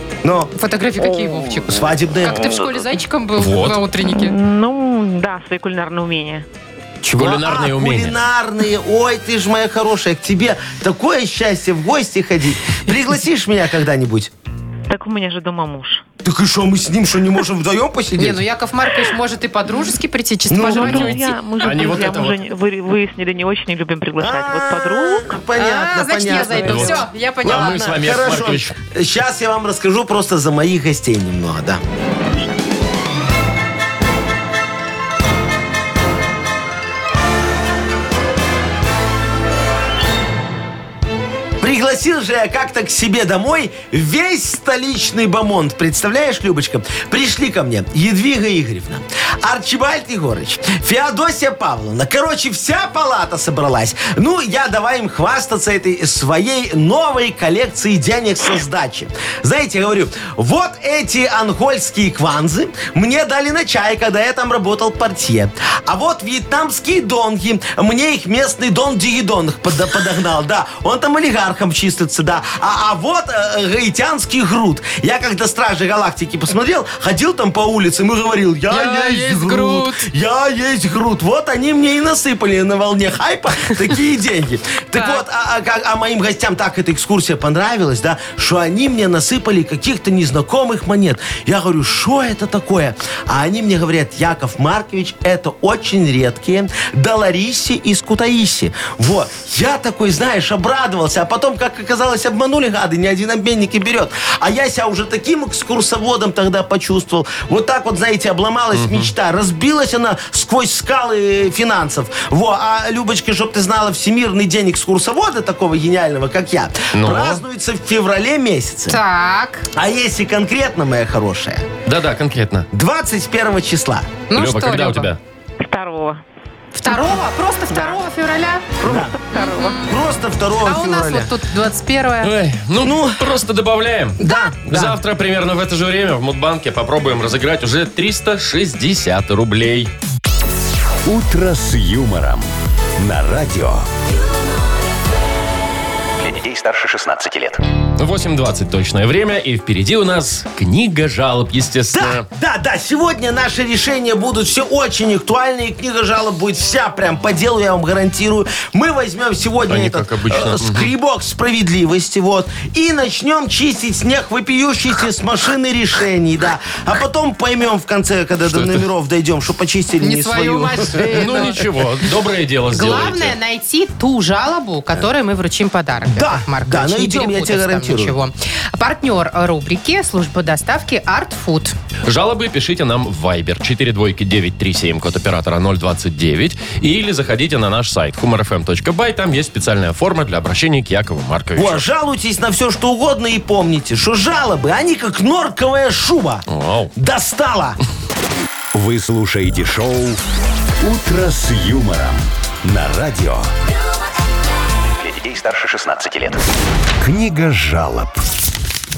Но Фотографии какие, Вовчик? свадебные. Как ты в школе зайчиком был Вот. на утреннике? Ну, да, свои кулинарные умения. Чего? Кулинарные А, умения. Кулинарные. Ой, ты же моя хорошая. К тебе такое счастье в гости ходить. Пригласишь меня когда-нибудь? Так у меня же дома муж. Так и что, мы с ним что, не можем вдвоем Не, посидеть? ну Яков Маркович может и по-дружески прийти, Ну, чисто пожелать и мы уйти. друзья, Ну, мы же Они вот друзья, это мы вот. же не- вы- выяснили, не очень любим приглашать. Вот подруг. А, Понятно, А, значит, я понятно. зайду. понятно. Все, я поняла. А мы с вами, Яков Маркович. Сейчас я вам расскажу просто за моих гостей немного, да. Пригласил же я как-то к себе домой весь столичный бомонд. Представляешь, Любочка? Пришли ко мне Едвига Игоревна, Арчибальд Егорыч, Феодосия Павловна. Короче, вся палата собралась. Ну, я давай им хвастаться этой своей новой коллекцией денег со сдачи. Знаете, я говорю, вот эти ангольские кванзы мне дали на чай, когда я там работал портье. А вот вьетнамские донги, мне их местный дон Диедонг подо- подогнал, да. Он там олигархом чистится, да. А, а вот э, гаитянский груд. Я когда Стражи Галактики посмотрел, ходил там по улицам и говорил, я, Я есть, есть груд. Грут». Я есть груд. Вот они мне и насыпали на волне хайпа такие деньги. Так вот, а, а как- а моим гостям так эта экскурсия понравилась, да, что они мне насыпали каких-то незнакомых монет. Я говорю, что это такое? А они мне говорят, Яков Маркович, это очень редкие Долариси из Кутаиси. Вот. Я такой, знаешь, обрадовался, а потом, как оказалось, обманули гады, ни один обменник и берет. А я себя уже таким экскурсоводом тогда почувствовал. Вот так вот, знаете, обломалась мечта. Разбилась она сквозь скалы финансов. Во, а Любочка, чтоб ты знала, Всемирный день экскурсовода, такого гениального, как я, Ну. празднуется в феврале месяце. Так, А если конкретно, моя хорошая, Да-да, конкретно. 21 числа. ну Лёва, что, когда у Лёва? тебя? Второго. Второго? Просто 2 февраля? Второго. Просто 2 А у нас февраля. вот тут 21 Ой, ну, Ну. просто добавляем. Да, да. Завтра примерно в это же время в Мудбанке попробуем разыграть уже 360 рублей. «Утро с юмором» на радио. Для детей старше 16 лет. 8.20 точное время, и впереди у нас книга жалоб, Да, естественно. да, да. Сегодня наши решения будут все очень актуальны, и книга жалоб будет вся прям по делу, я вам гарантирую. Мы возьмем сегодня Они, этот как обычно, э, скребок справедливости, вот, и начнем чистить снег вопиющийся с машины решений, да. А потом поймем в конце, когда до это? номеров дойдем, что почистили не, не свою машину. Ну ничего, доброе дело Главное сделаете. найти ту жалобу, которой мы вручим подарок. Да, Яков Маркович. да, Не найдем, я тебе перепутать там гарантирую. ничего. Партнер рубрики служба доставки Art Food. Жалобы пишите нам в Viber 42937, код оператора 029, или заходите на наш сайт humorfm.by, там есть специальная форма для обращения к Якову Марковичу. О, жалуйтесь на все, что угодно, и помните, что жалобы, они как норковая шуба. Вау. Достала. Вы слушаете шоу «Утро с юмором» на радио. Для детей старше 16 лет. Книга жалоб.